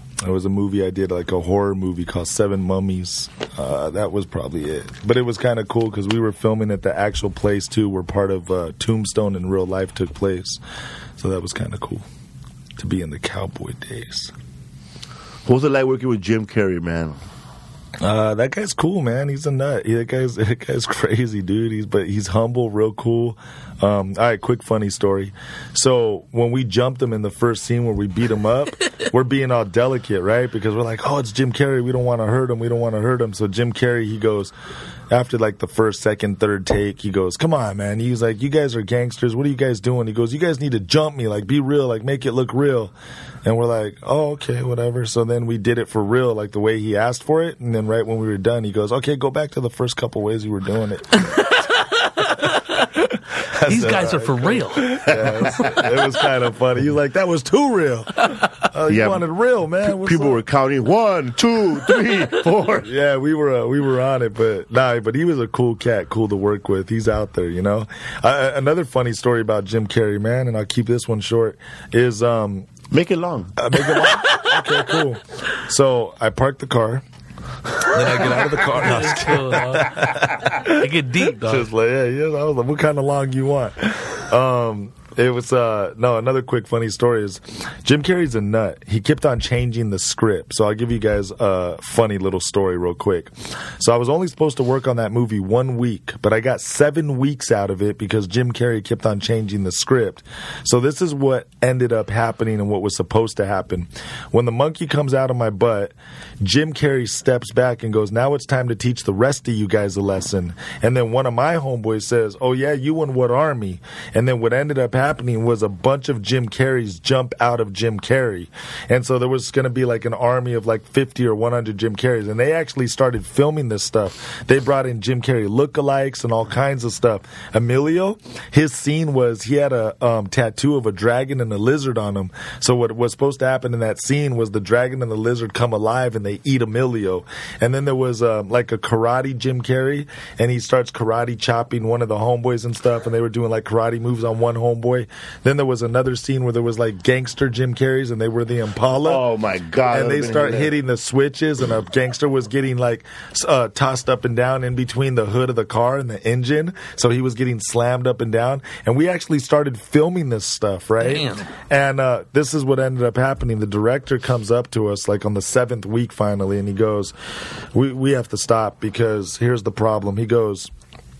It was a movie I did, like a horror movie called Seven Mummies. Uh, that was probably it. But it was kind of cool because we were filming at the actual place too, where part of uh, Tombstone in real life took place. So that was kind of cool to be in the cowboy days. What was it like working with Jim Carrey, man? Uh, that guy's cool, man. He's a nut. Yeah, that guy's that guy's crazy, dude. He's but he's humble, real cool. Um, all right, quick funny story. So when we jumped him in the first scene where we beat him up, we're being all delicate, right? Because we're like, oh, it's Jim Carrey. We don't want to hurt him. We don't want to hurt him. So Jim Carrey, he goes after like the first, second, third take, he goes, come on, man. He's like, you guys are gangsters. What are you guys doing? He goes, you guys need to jump me. Like, be real. Like, make it look real. And we're like, oh, okay, whatever. So then we did it for real, like the way he asked for it. And then right when we were done, he goes, okay, go back to the first couple ways you were doing it. These guys are for real. Yeah, it was, it was kind of funny. He's like, that was too real. Uh, Yeah. You wanted real, man. What's People up? were counting one, two, three, four. Yeah, we were uh, we were on it, but nah, but he was a cool cat, cool to work with. He's out there, you know. Uh, another funny story about Jim Carrey, man, and I'll keep this one short. Is um, Make it long. uh, make it long? okay, cool. So I parked the car. Then I get out of the car. No, I'm just kidding. Cool, dog. They get deep, dog. Just like, yeah, yeah. I was like, what kind of long you want? Um, it was uh no another quick funny story is Jim Carrey's a nut. He kept on changing the script. So I'll give you guys a funny little story real quick. So I was only supposed to work on that movie one week, but I got seven weeks out of it because Jim Carrey kept on changing the script. So this is what ended up happening and what was supposed to happen. When the monkey comes out of my butt, Jim Carrey steps back and goes, Now it's time to teach the rest of you guys a lesson. And then one of my homeboys says, Oh, yeah, you and what army? And then what ended up happening was a bunch of Jim Carrey's jump out of Jim Carrey. And so there was going to be like an army of like 50 or 100 Jim Carreys. And they actually started filming this stuff. They brought in Jim Carrey lookalikes and all kinds of stuff. Emilio, his scene was he had a um, tattoo of a dragon and a lizard on him. So what was supposed to happen in that scene was the dragon and the lizard come alive and they eat Emilio. And then there was um, like a karate Jim Carrey, and he starts karate chopping one of the homeboys and stuff. And they were doing like karate moves on one homeboy. Then there was another scene where there was like gangster Jim Carreys, and they were the Impala Oh my god! and that'd they have been start hilarious. hitting the switches, and a gangster was getting like s- uh, tossed up and down in between the hood of the car and the engine, so he was getting slammed up and down. And we actually started filming this stuff, right? Damn. And uh, this is what ended up happening. The director comes up to us like on the seventh week finally, and he goes, "We we have to stop because here's the problem." He goes.